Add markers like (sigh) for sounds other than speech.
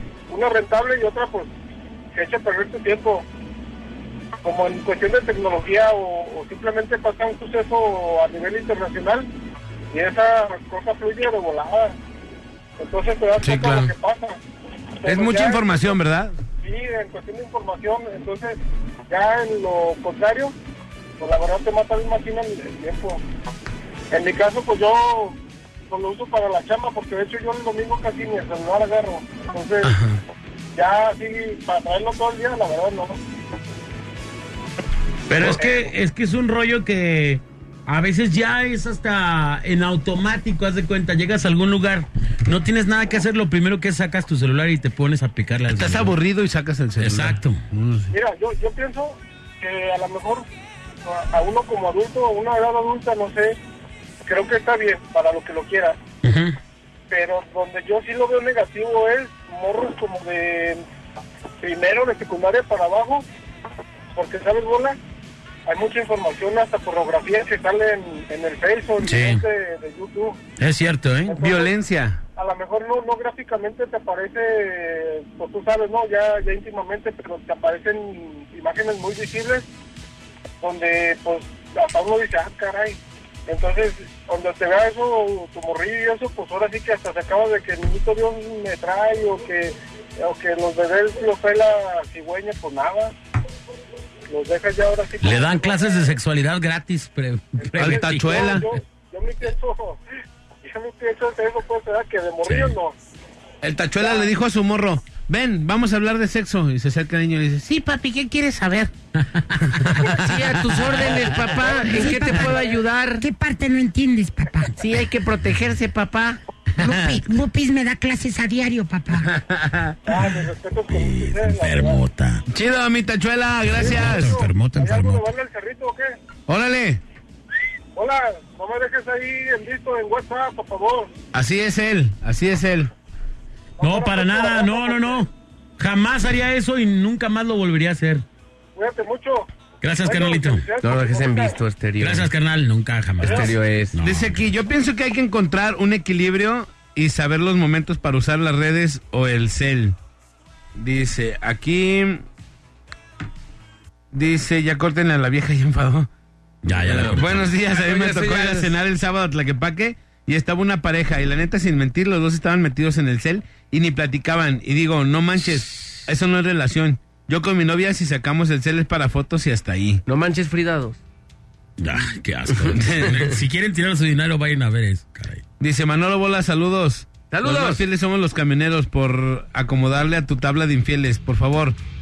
una rentable y otra pues que echa a perder tu tiempo. Como en cuestión de tecnología o, o simplemente pasa un suceso a nivel internacional y esa cosa fluye de volada. Entonces te das Sí, cuenta de lo que claro. pasa. Es Pero mucha ya- información, ¿verdad? Sí, en cuestión de información, entonces ya en lo contrario, pues la verdad te mata bien máquina el el tiempo. En mi caso, pues yo pues, lo uso para la chamba, porque de hecho yo el domingo casi ni el celular agarro. Entonces, ya así, para traerlo todo el día, la verdad no. Pero es que, es que es un rollo que a veces ya es hasta en automático, haz de cuenta, llegas a algún lugar, no tienes nada que hacer, lo primero que es sacas tu celular y te pones a picarle al Estás celular. aburrido y sacas el celular. Exacto. Mm, sí. Mira, yo, yo pienso que a lo mejor a, a uno como adulto, a una edad adulta, no sé, creo que está bien para lo que lo quiera. Ujú. pero donde yo sí lo veo negativo es morros como de primero de secundaria para abajo, porque sabes, bola, hay mucha información, hasta pornografía que sale en, en el Facebook, Sí. en de, de YouTube. Es cierto, ¿eh? Violencia. A lo mejor no, no gráficamente te aparece, pues tú sabes, ¿no? Ya, ya íntimamente, pero te aparecen imágenes muy visibles donde, pues, hasta uno dice, ah, caray. Entonces, cuando te vea eso, tu morrillo y eso, pues ahora sí que hasta se acaba de que el niñito Dios me trae o que, o que los bebés los fue la cigüeña, pues nada. Los dejas ya ahora sí. Le dan clases de sexualidad gratis. Pre, pre- Al tachuela. Yo, yo, yo me pienso, yo me pienso que eso, pues, ¿verdad? Que de morrillo no. El tachuela le dijo a su morro, ven, vamos a hablar de sexo. Y se acerca el niño y le dice, sí, papi, ¿qué quieres saber? Sí, a tus órdenes, papá. ¿En qué te puedo ayudar? ¿Qué parte no entiendes, papá? Sí, hay que protegerse, papá. Lupi, Lupis me da clases a diario, papá. Ah, mis respetos con ustedes, la verdad. Enfermota. Chido, mi tachuela, gracias. Enfermota, ¿Hay algo de enfermota. darle al carrito o qué? Órale, Hola, no me dejes ahí en visto en WhatsApp, por favor. así es él, así es él. No, para nada. No, no, no. Jamás haría eso y nunca más lo volvería a hacer. Cuídate mucho. Gracias, Bueno, Carolito. pues, felicidades No por lo tu dejes en podcast. visto, exterior. Gracias, carnal. Nunca, jamás. Este Estéreo es. No. Dice aquí, yo pienso que hay que encontrar un equilibrio y saber los momentos para usar las redes o el cel. Dice, aquí... Dice, ya córtenle a la vieja y enfadó. Ya, ya la corté. Buenos días, a mí Ya, me eso tocó ya ir a es- cenar el sábado a Tlaquepaque y estaba una pareja y la neta sin mentir los dos estaban metidos en el cel y ni platicaban y digo, no manches, eso no es relación. Yo con mi novia si sacamos el cel es para fotos y hasta ahí. No manches fridados. Ya, qué asco. (laughs) si quieren tirar su dinero, vayan a ver eso. Caray. Dice Manolo Bola, saludos. Saludos. Los más fieles somos los camioneros por acomodarle a tu tabla de infieles, por favor.